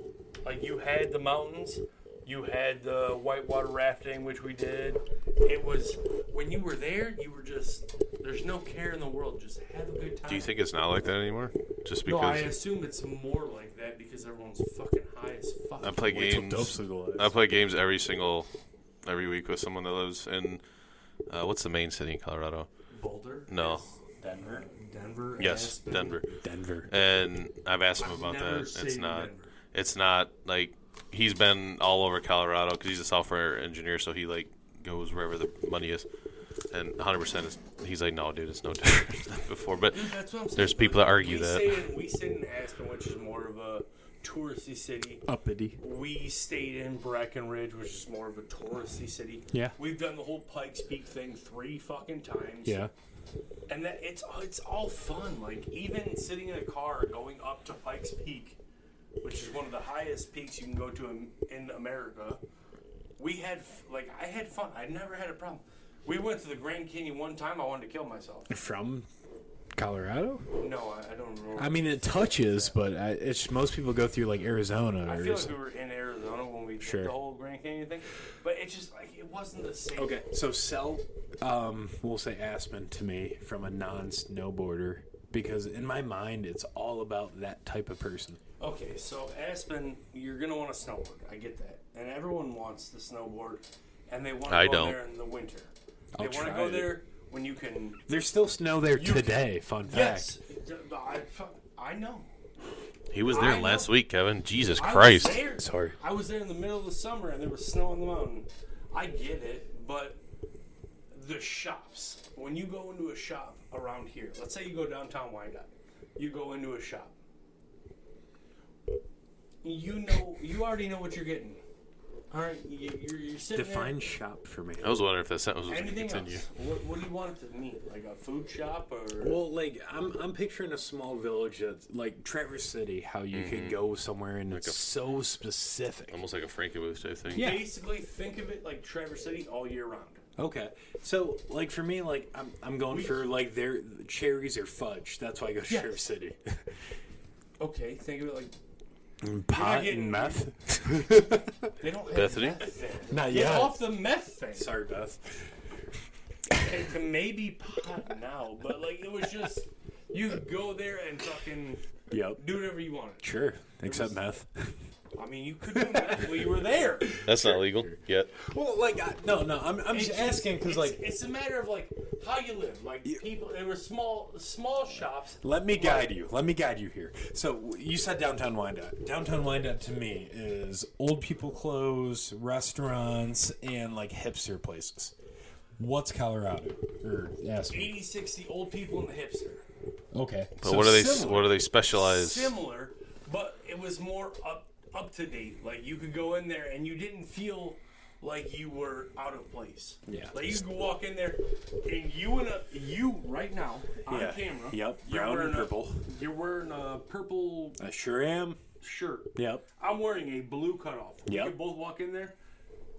Like you had the mountains, you had the whitewater rafting, which we did. It was when you were there, you were just there's no care in the world. Just have a good time. Do you think it's not like that anymore? Just No, I because assume it's more like that because everyone's fucking high as fuck. I play Wait till games. Dopes is alive. I play games every single every week with someone that lives in uh, what's the main city in Colorado? Boulder. No. Yes. Denver. Denver. Yes, Aspen. Denver. Denver. And I've asked him I've about never that. It's seen not. Denver. It's not like he's been all over Colorado because he's a software engineer, so he like goes wherever the money is. And 100, percent he's like, no, dude, it's no different than before. But That's what I'm saying. There's people that argue we that. Stayed in, we stayed in Aspen, which is more of a touristy city. Uppity. We stayed in Breckenridge, which is more of a touristy city. Yeah. We've done the whole Pikes Peak thing three fucking times. Yeah. And that it's oh, it's all fun. Like even sitting in a car going up to Pikes Peak, which is one of the highest peaks you can go to in, in America. We had f- like I had fun. I never had a problem. We went to the Grand Canyon one time. I wanted to kill myself. From Colorado? No, I, I don't remember. I mean, it touches, but I, it's most people go through like Arizona I or feel like we something. were in Arizona when we Sure. did the whole Grand Canyon thing, but it's just like it wasn't the same. Okay, so sell, um, we'll say Aspen to me from a non-snowboarder because in my mind it's all about that type of person. Okay, so Aspen, you're gonna want to snowboard. I get that, and everyone wants to snowboard, and they want I to go don't. there in the winter. I'll they want to try go it. there when you can. There's still snow there You- today. Fun fact. Yes, I, I know. he was there I know. last week, Kevin. Jesus I was Christ. there. Sorry. I was there in the middle of the summer and there was snow on the mountain. I get it, but the shops. When you go into a shop around here, let's say you go downtown Wyandotte, you go into a shop. You know, you already know what you're getting. All right, you, you're, you're sitting Define shop for me. I was wondering if that sentence was there. going to Anything continue. else? What, what do you want it to mean? Like a food shop or? Well, like I'm, I'm picturing a small village that's like Traverse City, how you could go somewhere and it's a- so specific. Almost like a Frankenbooth type thing. Yeah. Basically, think of it like Traverse City all year round. Okay, so like for me, like I'm, I'm going for like their cherries or fudge. That's why I go to Yes. Traverse City. Okay, think of it like Pot getting- and meth. they don't have Bethany? meth there. Not Get yet. off the meth thing. Sorry, Beth. It can maybe pot now, but like it was just you could go there and fucking Yep. do whatever you wanted. Sure. Except meth. I mean, you could do that while you were there. That's not legal yet. Well, like, I, no, no, I'm, I'm It's- just asking because, it's- like, it's a matter of like how you live. Like people, there were small small shops. let me guide you. Let me guide you here. So you said downtown Wyandotte. Downtown Wyandotte to me is old people clothes, restaurants, and like hipster places. What's Colorado or Aspen? 80, 60 old people and the hipster. Okay. But what are they? What are they specialized? Similar, but it was more up up to date. Like you could go in there and you didn't feel like you were out of place. Yeah. Like you could walk in there and you in a you right now on Yeah. camera. Yep, you're brown and wearing a- purple. you're wearing a purple I sure am. shirt. Yep. I'm wearing a blue cutoff. Yep. We could both walk in there.